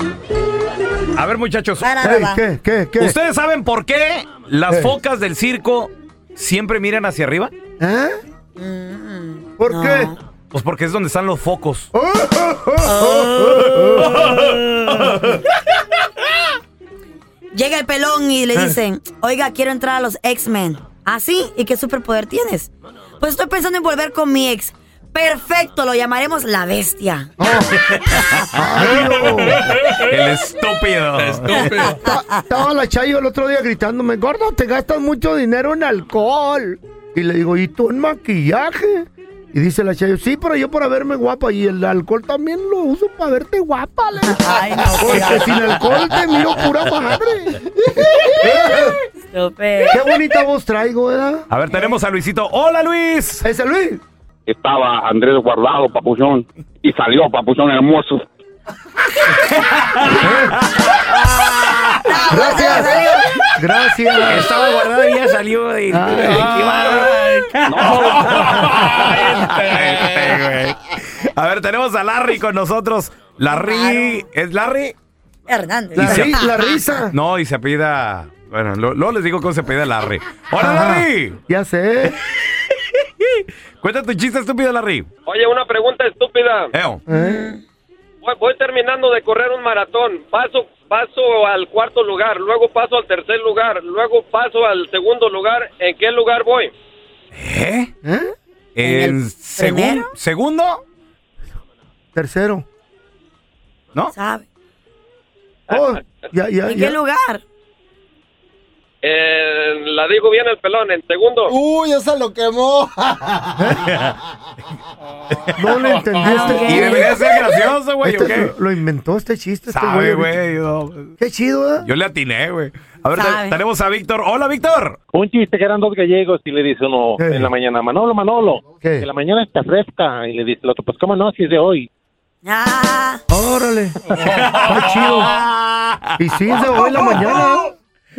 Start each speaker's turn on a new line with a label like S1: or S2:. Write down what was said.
S1: A ver, muchachos.
S2: Ey, ¿Qué? ¿Qué? ¿Qué?
S1: ¿Ustedes saben por Ah, qué las
S2: Eh.
S1: focas del circo siempre miran hacia arriba?
S2: ¿Eh? ¿Por qué?
S1: Pues porque es donde están los focos.
S3: Llega el pelón y le dicen, oiga, quiero entrar a los X-Men. ¿Ah, sí? ¿Y qué superpoder tienes? Pues estoy pensando en volver con mi ex. Perfecto, lo llamaremos la bestia.
S1: El estúpido.
S2: Ta- Ah, Estaba la Chayo el otro día gritándome, gordo, te gastas mucho dinero en alcohol. Y le digo, ¿y tú en maquillaje? Y dice la Chayo, sí, pero yo para verme guapa. Y el alcohol también lo uso para verte guapa. le digo.
S3: Ay, no,
S2: Porque sin alcohol te miro pura madre.
S3: Estúpido.
S2: Qué bonita voz traigo, ¿verdad?
S1: A ver, tenemos a Luisito. ¡Hola, Luis!
S2: Ese Luis.
S4: estaba Andrés Guardado, papuchón, y salió papuchón hermoso.
S2: Gracias. Gracias.
S1: Estaba guardado y ya salió de... A ver, tenemos a Larry con nosotros. Larry... ¿Es Larry?
S3: Hernández.
S2: La, ri- la risa.
S1: No, y se apellida... Bueno, lo- luego les digo cómo se apellida Larry. ¡Hola, Larry!
S2: Ya sé.
S1: Cuenta tu chiste estúpido, Larry.
S5: Oye, una pregunta estúpida.
S1: Eo.
S2: ¿Eh?
S5: Voy, voy terminando de correr un maratón. Paso, paso al cuarto lugar, luego paso al tercer lugar, luego paso al segundo lugar. ¿En qué lugar voy?
S1: ¿Eh?
S2: ¿Eh?
S3: ¿En
S1: ¿En
S3: el
S1: segun-
S3: primero?
S1: segundo?
S2: Tercero.
S1: ¿No?
S3: ¿Sabe?
S2: Oh, ya, ya,
S3: ¿En
S2: ya.
S3: qué lugar?
S5: Eh, la digo bien el pelón, en segundo.
S6: Uy, esa lo quemó.
S2: No lo entendiste.
S3: Ah, ok.
S1: Y debería ser gracioso, güey, ¿o
S2: Este
S1: qué?
S2: lo, lo inventó este chiste. este
S1: Sabe,
S2: ahorita.
S1: güey. yo-
S2: Qué chido, ¿eh? ¿verdad?
S1: Yo le atiné, güey. A ver, te-
S3: Sabe.
S1: tenemos a Víctor. Hola, Víctor.
S7: Un chiste que eran dos gallegos y le dice uno
S2: ¿Qué?
S7: en la mañana, Manolo, Manolo,
S2: ¿Qué?
S7: que la mañana está fresca. Y le dice el otro, pues cómo no, si es de hoy.
S3: Ah,
S2: Órale. Está chido. Y sí, es de hoy en la mañana. ¿eh?